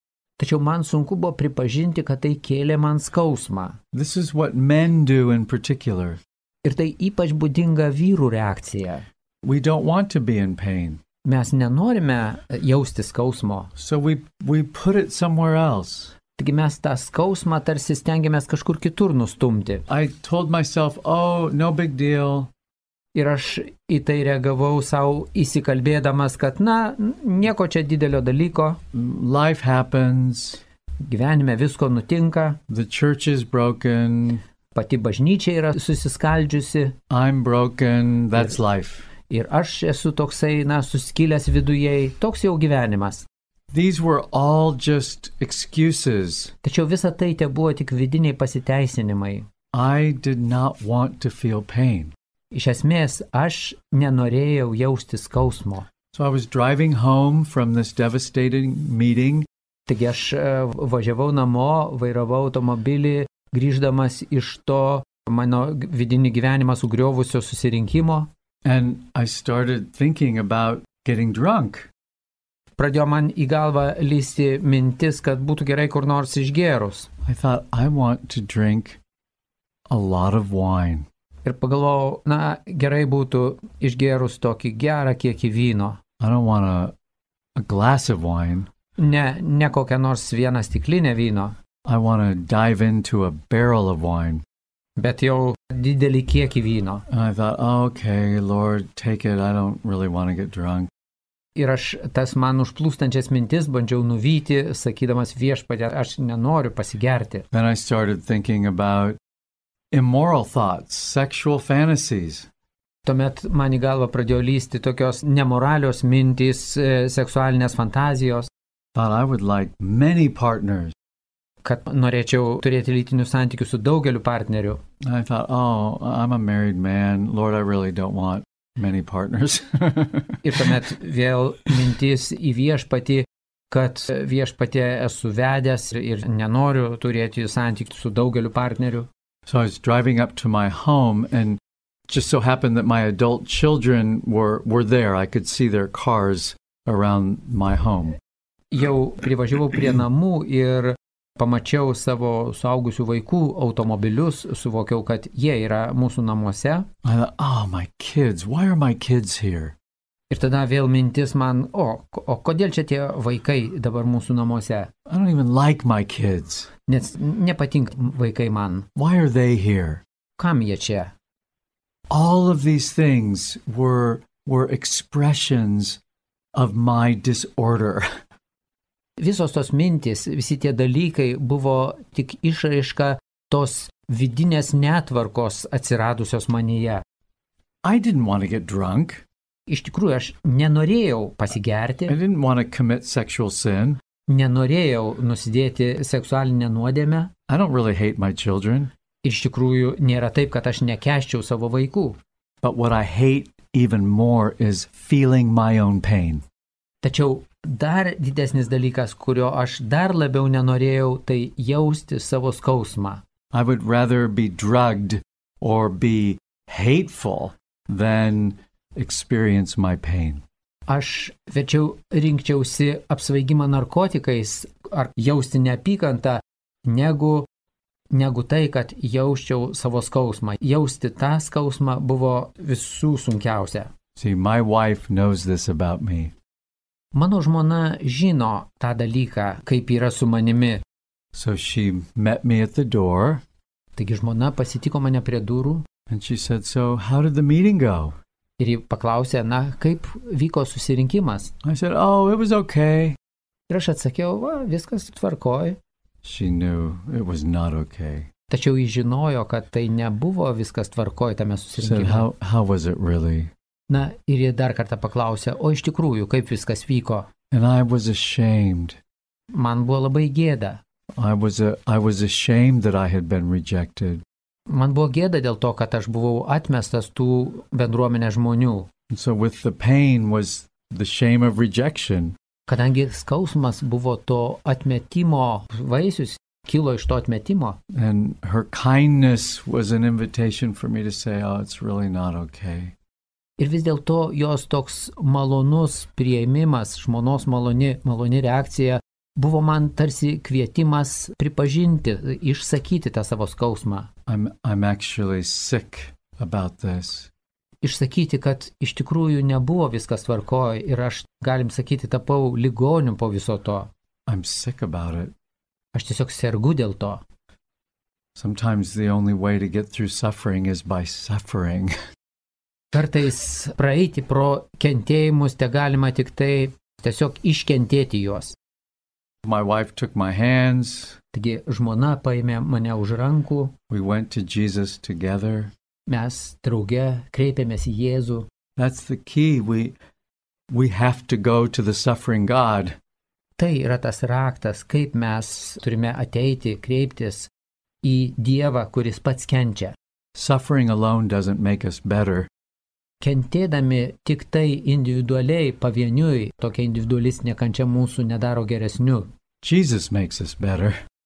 Tačiau man sunku buvo pripažinti, kad tai kėlė man skausmą. This is what men do in particular. Ir tai ypač būdinga vyrų reakcija. We don't want to be in pain. Mes nenorime jausti skausmo. So we, we put it somewhere else. Taigi mes tą skausmą tarsi stengiamės kažkur kitur nustumti. I told myself, oh, no big deal. Ir aš į tai reagavau savo įsikalbėdamas, kad na, nieko čia didelio dalyko, Life happens. gyvenime visko nutinka, The church is broken. pati bažnyčia yra susiskaldžiusi I'm broken. That's life. ir aš esu toksai, na, suskilęs vidujei, toks jau gyvenimas. These were all just excuses. Tačiau visa tai te buvo tik vidiniai pasiteisinimai. I did not want to feel pain. Iš esmės, aš nenorėjau jausti skausmo. So I was driving home from this devastating meeting, Taigi aš e, važiavau namo, vairavau automobilį, grįždamas iš to mano vidinį gyvenimą sugriovusio susirinkimo. and I started thinking about getting drunk. Pradėjo man į galvą lysti mintis, kad būtų gerai kur nors išgerus. I thought, I want to drink a lot of wine. Ir pagalvojau, na gerai būtų išgerus tokį gerą kiekį vyno. I don't want a, a glass of wine. Ne, ne kokią nors vieną stiklinę vyno, I want to dive into a barrel of wine. bet jau didelį kiekį vyno. And I thought, oh, okay, Lord, take it. I don't really want to get drunk. Ir aš tas man užplūstančias mintis bandžiau nuvyti, sakydamas viešpatė, aš nenoriu pasigerti. Then I started thinking about immoral thoughts, sexual fantasies. Tuomet man į galvą pradėjo lysti tokios nemoralios mintys, e, seksualinės fantazijos, Thought I would like many partners. kad norėčiau turėti lytinių santykių su daugeliu partnerių. And I thought, oh, I'm a married man. Lord, I really don't want many partners. Ir tuomet vėl mintis į viešpatį, kad e, viešpatė esu vedęs ir- ir nenoriu turėti santykių su daugeliu partnerių. so I was driving up to my home and just so happened that my adult children were, were there. I could see their cars around my home. Jau privažiavau prie namų ir pamačiau savo suaugusių vaikų automobilius, suvokiau, kad jie yra mūsų namuose. I thought, oh, my kids, why are my kids here? Ir tada vėl mintis man, o, o kodėl čia tie vaikai dabar mūsų namuose? I don't even like my kids. Nes nepatinka vaikai man. Why are they here? Kam jie čia? all of these things were were expressions of my disorder Visos tos mintis, visi tie dalykai buvo tik išraiška tos vidinės netvarkos atsiradusios manyje. i didn't want to get drunk Iš tikrųjų, aš nenorėjau i pasigerti, didn't want to commit sexual sin nenorėjau nusidėti seksualinę nuodėmę. i don't really hate my children Ir iš tikrųjų, nėra taip, kad aš nekeščiau savo vaikų. but what i hate even more is feeling my own pain Tačiau dar didesnis dalykas, kurio aš dar labiau nenorėjau, tai jausti savo skausmą. I would rather be drugged or be hateful than experience my pain. Aš verčiau rinkčiausi apsvaigimą narkotikais ar jausti neapykantą, negu, negu tai, kad jausčiau savo skausmą. Jausti tą skausmą buvo visų sunkiausia. See, my wife knows this about me. Mano žmona žino tą dalyką, kaip yra su manimi. So she met me at the door Taigi žmona pasitiko mane prie durų and she said, So, how did the meeting go? ir ji paklausė, na, kaip vyko susirinkimas. I said, Oh, it was okay. Ir aš atsakiau, va, viskas tvarkoj. She knew it was not okay. Tačiau jis žinojo, kad tai nebuvo viskas tvarkoj tame She said, susirinkime. How, how was it really? Na, ir ji dar kartą paklausė, o iš tikrųjų, kaip viskas vyko. And I was ashamed. Man buvo labai gėda. I was, a, I was ashamed that I had been rejected. Man buvo gėda dėl to, kad aš buvau atmestas tų bendruomenės žmonių. And so, with the pain was the shame of rejection. Kadangi skausmas buvo to atmetimo vaisius, kilo iš to atmetimo. And her kindness was an invitation for me to say, Oh, it's really not okay. Ir vis dėlto jos toks malonus prieimimas, žmonos maloni, maloni reakcija buvo man tarsi kvietimas pripažinti, išsakyti tą savo skausmą. I'm, I'm actually sick about this. Išsakyti, kad iš tikrųjų nebuvo viskas tvarkoje ir aš, galim sakyti, tapau ligoniu po viso to. I'm sick about it. Aš tiesiog sergu dėl to. Sometimes the only way to get through suffering is by suffering. Kartais praeiti pro kentėjimus te galima tik tai tiesiog iškentėti juos. My wife took my hands. Taigi žmona paėmė mane už rankų, We went to Jesus together. mes drauge kreipėmės į Jėzų. That's the key. We we have to go to the suffering God. Tai yra tas raktas, kaip mes turime ateiti, kreiptis į Dievą, kuris pats kenčia. Suffering alone doesn't make us better. Kentėdami tik tai individualiai, pavieniui, tokia individualistinė kančia mūsų nedaro geresnių. Jesus makes us better.